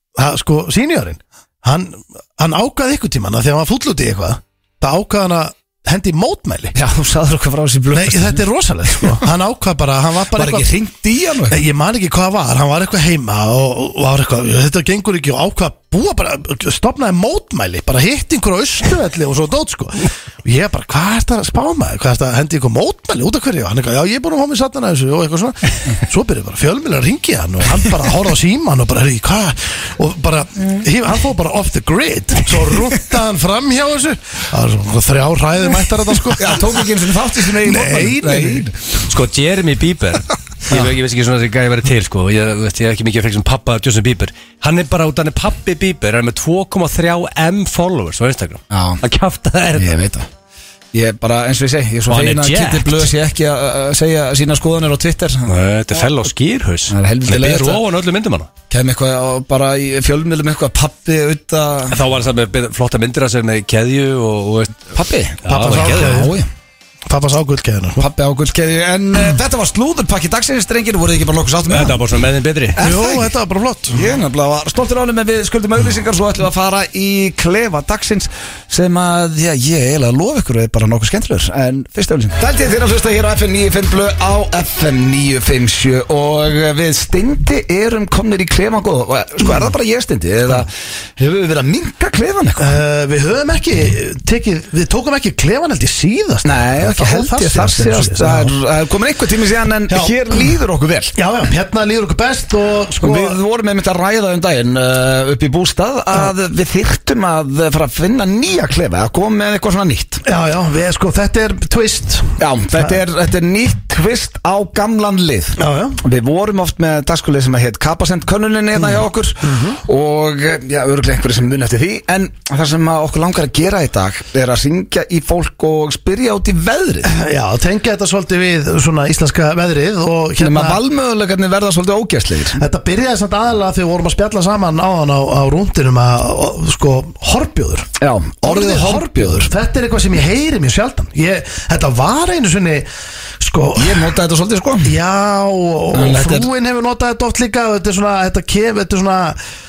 Ha, Sko, seniorinn Hann, hann ákvaði ykkur tíman að því að hann var fúll út í eitthvað Það ákvaði hann að hendi í mótmæli Já, þú sagður okkur frá þessi blöð Nei, þetta er rosalegt sko Hann ákvað bara, hann var bara Var eitthvað ekki hringt í hann og Nei, Eh, ég man ekki hvað var, hann var eitthvað heima og, og var eitthvað, þetta gengur ekki og ákvað að búa bara, stopnaði mótmæli bara hitt einhverju austuvelli og svo dót sko og ég bara, hvað er það að spá maður hvað er það að hendi einhver mótmæli út af hverju hann eitthvað, já ég er búin að fá mig sattan að þessu og eitthvað svona svo byrjuði bara fjölmjölar að ringi hann og hann bara horfði á síman og bara, "Heyrðu, hvað og bara, hef- hann fór bara off the grid svo rúttaði hann fram hjá þessu það var svona þrjá ræðum ættar þetta sko Já, tók ekki eins og þátti sinni eigin Nei, mótmæli. nei, nei. Sko, Jeremy Bieber Ég, veit- ég veist ekki svona þessi gæði verið til sko. ég, veist, ég er ekki mikið að fylgja sem pappa Justin Bieber Hann er bara út, hann er pappi Bieber Hann er með 2,3M followers á Instagram Já. Hann kjafta það er Ég veit það Ég er bara, eins og ég segi, ég er svo Og hann er fegin að jacked. Kitty Blöð sé ekki að að segja sína skoðanir á Twitter Þetta er fell á skýrhaus Það er helviti Hann leiðilegt. ber ofan öllum myndum hana Kem eitthvað á, bara í fjölmiðlum eitthvað pappi auðvitað Þá var það með flotta myndir að segja með keðju og, og veist, Pappi? Pappa Já, sá geðveikt. gullkeðju. Já, já Pappa sá gullkeðinu Pappi á gullkeðju En uh, þetta var slúðurpakki dagsins, drengir Voruð þið ekki bara nokkuð sáttum með Þetta var bara svona meðin betri Er Jú, það ekki? þetta var bara flott Ég er nefnilega var stoltur ánum en við skuldum auðlýsingar Svo ætlum við að fara í klefa dagsins Sem að, já, ég eiginlega lofa ykkur Er bara nokkuð skemmtilegur En fyrst auðlýsing Dældið þér að hlusta hér á FM 95 blö Á FM 957 Og eh, við steindi erum komnir í klefan góð Og, eh, Sko, er það bara ég steindi? Eða Sko. hefur við verið að minka klefan eitthvað? Uh, við höfum ekki tekið, við tókum ekki klefan held ég síðast Nei, ekki held ég þar síðast Það er- það er komin einhver tími síðan En Já. hér líður okkur vel Já, já, hérna líður okkur best og sko Og við vorum einmitt að ræða um daginn uh, upp í bústað að við þyrtum að uh, fara að finna nýja klefa að koma með eitthvað svona nýtt Já, já, við sko, þetta er twist Já, þetta er, þetta er nýtt tvist á gamlan lið Já, já. Við vorum oft með dagskulið sem að heit Kapasend könnuninni hérna hjá okkur og eh, já, öruglega einhverju sem mun eftir því en það sem að okkur langar að gera í dag er að syngja í fólk og spyrja út í veðrið Já, tengja þetta svolítið við svona íslenska veðrið og Nefnum hérna að valmöðulegarnir verða svolítið ógæstlegir Þetta byrjaði samt aðalega þegar við vorum að spjalla saman áðan á, á rúndinum að, og, sko, horbjóður Já, orðið horbjóður Þetta er eitthvað sem ég heyri mjög sjaldan ég, Þetta var einu sinni, sko Ég notaði þetta svolítið sko Já, og En þetta er- frúin hefur notað þetta oft líka og þetta er svona, þetta kef, þetta er svona